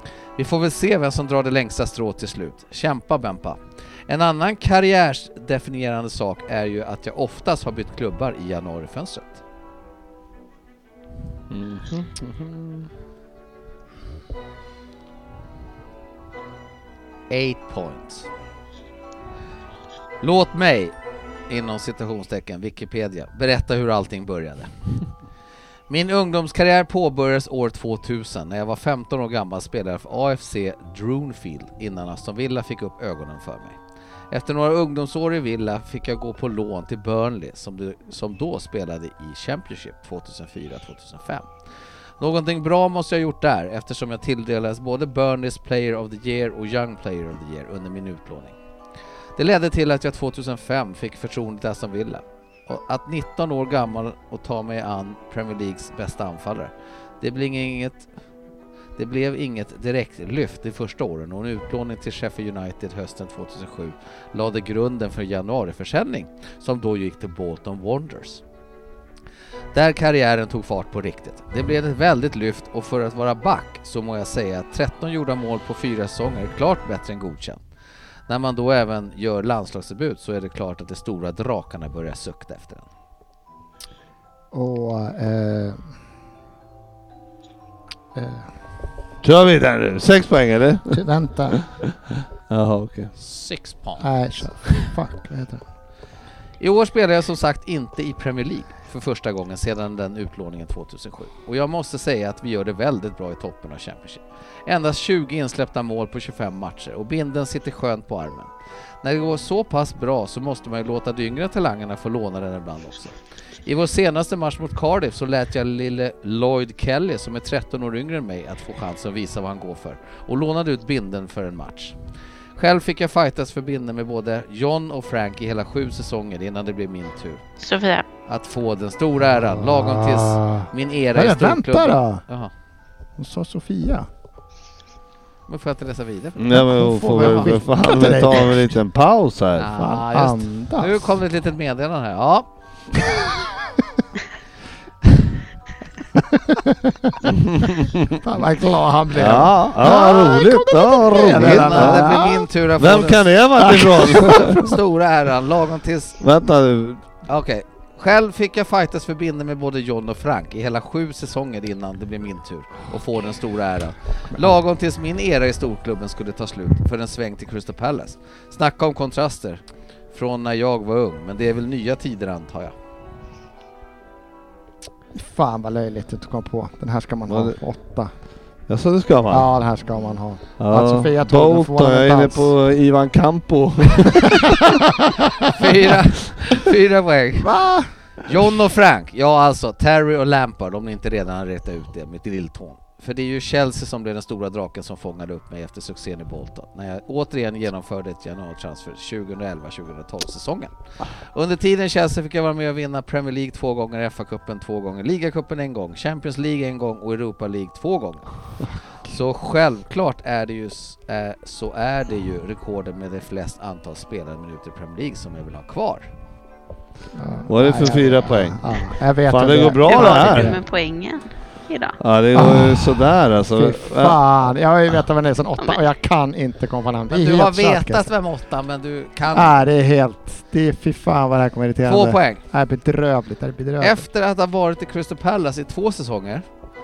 Vi får väl se vem som drar det längsta strået till slut. Kämpa Bempa! En annan karriärsdefinierande sak är ju att jag oftast har bytt klubbar i januarifönstret. Eight points. Låt mig, inom citationstecken, Wikipedia, berätta hur allting började. Min ungdomskarriär påbörjades år 2000 när jag var 15 år gammal spelare för AFC Droonfield innan Aston Villa fick upp ögonen för mig. Efter några ungdomsår i Villa fick jag gå på lån till Burnley som, du, som då spelade i Championship 2004-2005. Någonting bra måste jag ha gjort där eftersom jag tilldelades både Burnleys Player of the Year och Young Player of the Year under min utlåning. Det ledde till att jag 2005 fick förtroendet Aston Villa och att 19 år gammal och ta mig an Premier Leagues bästa anfallare. Det blev inget, det blev inget direkt lyft de första åren och en utlåning till Sheffield United hösten 2007 lade grunden för januariförsäljning som då gick till Bolton Wanderers. Där karriären tog fart på riktigt. Det blev ett väldigt lyft och för att vara back så må jag säga att 13 gjorda mål på fyra säsonger är klart bättre än godkänt. När man då även gör landslagsdebut så är det klart att de stora drakarna börjar sukta efter den. Och, eh, eh, Kör vi där nu. Sex poäng eller? vänta. Jaha okej. Six pounds. Nej, kör. Fuck, vad heter det? I år spelar jag som sagt inte i Premier League för första gången sedan den utlåningen 2007 och jag måste säga att vi gör det väldigt bra i toppen av Championship. Endast 20 insläppta mål på 25 matcher och binden sitter skönt på armen. När det går så pass bra så måste man ju låta de yngre talangerna få låna den ibland också. I vår senaste match mot Cardiff så lät jag lille Lloyd Kelly, som är 13 år yngre än mig, att få chansen att visa vad han går för och lånade ut binden för en match. Själv fick jag fightas för binden med både John och Frank i hela sju säsonger innan det blev min tur Sofia. att få den stora äran lagom tills Ah. min era i Hörru, vänta storklubben... då! Jaha, Hon sa Sofia. men får jag inte läsa vidare? Nej men hon får väl för fan väl ta en liten paus här. Ah, just. Andas. Nu kom det ett litet meddelande här. Ja. Fan vad glad han blev. Ja, ja roligt. Ja, Innan det roligt. blir min tur att Vem få kan det ha varit ifrån? den stora äran lagom tills Vänta nu. Okej. Själv fick jag fightas för binden med både John och Frank i hela sju säsonger innan det blev min tur och få den stora äran. Lagom tills min era i storklubben skulle ta slut för en sväng till Crystal Palace. Snacka om kontraster från när jag var ung, men det är väl nya tider antar jag. Fan vad löjligt att du kom på. Den här ska man Vad ha. det- Åtta. Jag sa det ska man. Ja, den här ska man ha. Ja, att Sofia tog den Bolton, jag förvånande är inne dans. på Ivan Campo. Fyra, fyra poäng. Va? John och Frank, ja alltså Terry och Lampard om ni inte redan har rätt ut det, mitt lilltån. För det är ju Chelsea som blev den stora draken som fångade upp mig efter succén i Bolton, när jag återigen genomförde ett januartransfer 2011-2012 säsongen. Under tiden i Chelsea fick jag vara med och vinna Premier League två gånger, FA-cupen två gånger, ligacupen en gång, Champions League en gång och Europa League två gånger. Så självklart är det ju, s- eh, så är det ju rekorden med det flest antal spelade minuter i Premier League som jag vill ha kvar. Vad är det för fyra poäng? Ja, jag vet Fan att det går bra Hur det var det här. med poängen idag? Ja det går ju sådär alltså. Ah. Fy fan, jag har ju vetat vem det är sedan åtta och jag kan inte komma på namn. Det är Men du helt har snackat. vetat alltså. vem åtta men du kan... Nej, det är helt... Det är fy fan vad det här kommer irritera Två mig. poäng. Det här är bedrövligt. Det här är bedrövligt. Efter att ha varit i Crystal Palace i två säsonger